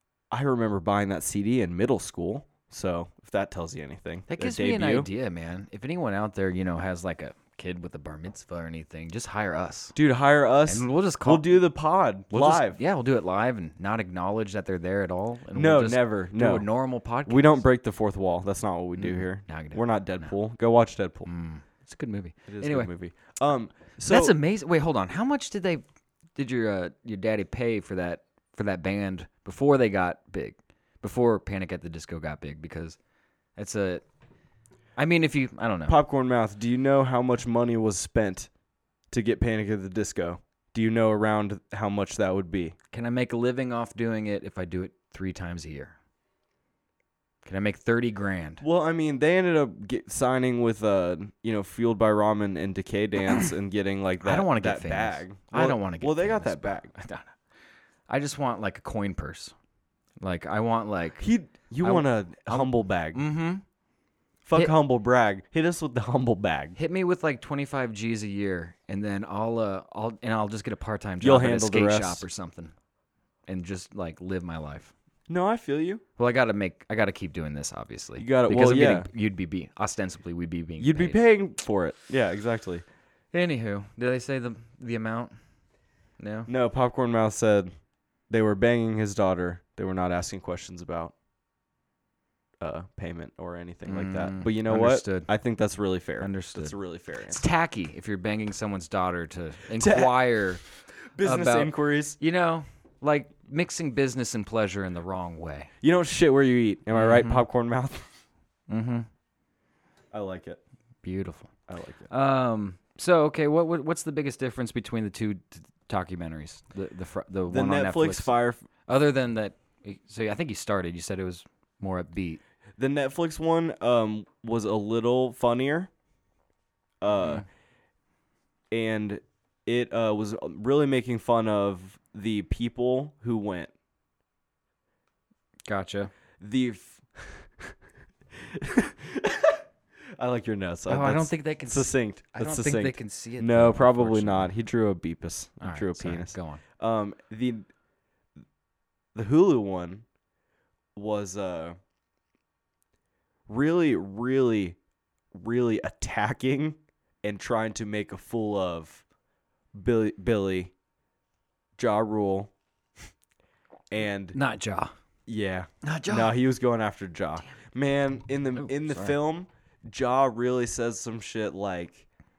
I remember buying that CD in middle school. So if that tells you anything, That their gives me an debut. idea, man. If anyone out there, you know, has like a kid with a bar mitzvah or anything, just hire us. Dude, hire us. And we'll just call- We'll do the pod We'll just- live. yeah, we'll do it live and not acknowledge that they're there at all. And No, we'll just never. Do No. a Mm, normal podcast. We don't break the fourth wall. That's not what we do here. negative. We're not Deadpool. Go watch Deadpool. It's a good movie. It is Mm. anyway, a good movie. Um, so that's amazing. Wait, hold on. How much did they, did your uh, your daddy pay for that for that band before they got big, before Panic at the Disco got big? Because that's a, I mean, if you, I don't know. Popcorn Mouth, do you know how much money was spent to get Panic at the Disco? Do you know around how much that would be? Can I make a living off doing it if I do it three times a year? Can I make thirty grand? Well, I mean, they ended up get, signing with uh, you know, Fueled by Ramen and Decay Dance and getting like that. I don't want to get that famous. bag. I Well- don't want to get. Well, they got famous, that bag. but- I don't know. I just want like a coin purse. Like I want like. He, you I w- want a humble bag? Mm-hmm. Fuck hit- humble brag. Hit us with the humble bag. Hit me with like twenty five G's a year, and then I'll uh, I'll and I'll just get a part time job You'll at a handle the skate rest. shop or something. and just like live my life. No, I feel you. Well, I gotta make, I gotta keep doing this, obviously. You gotta- because well, I'm yeah. getting, you'd be, be ostensibly we'd be being, You'd be paying for it. Yeah, exactly. Anywho, did they say the the amount? No. No, Popcorn Mouth said they were banging his daughter. They were not asking questions about uh, payment or anything like that. Mm, But you know understood. what? I think that's really fair. Understood. That's a really fair It's answer. tacky if you're banging someone's daughter to inquire. Business About- inquiries. you know, like mixing business and pleasure in the wrong way. You don't shit where you eat. Am I right, Popcorn Mouth? Mm-hmm. I like it. Beautiful. I like it. Um. So okay, what, what what's the biggest difference between the two t- documentaries? The the fr- the, The one on Netflix Netflix. fire Other than that, so I think you started. You said it was more upbeat. The Netflix one um was a little funnier. Uh and it uh was really making fun of the people who went. Gotcha. The f- I like your notes. Oh, I don't think they can. s- succinct. I don't That's think they succinct. can see it. No, though, probably unfortunately. not. He drew a beepus. He All right, drew a sorry, penis. Go on. Um, the the Hulu one was uh really, really, really attacking and trying to make a fool of Billy, Billy, Ja Rule, and Not jaw. yeah, Not no, he was going after Ja. Man, in the Ooh, in the Oh, sorry. film, Ja really says some shit like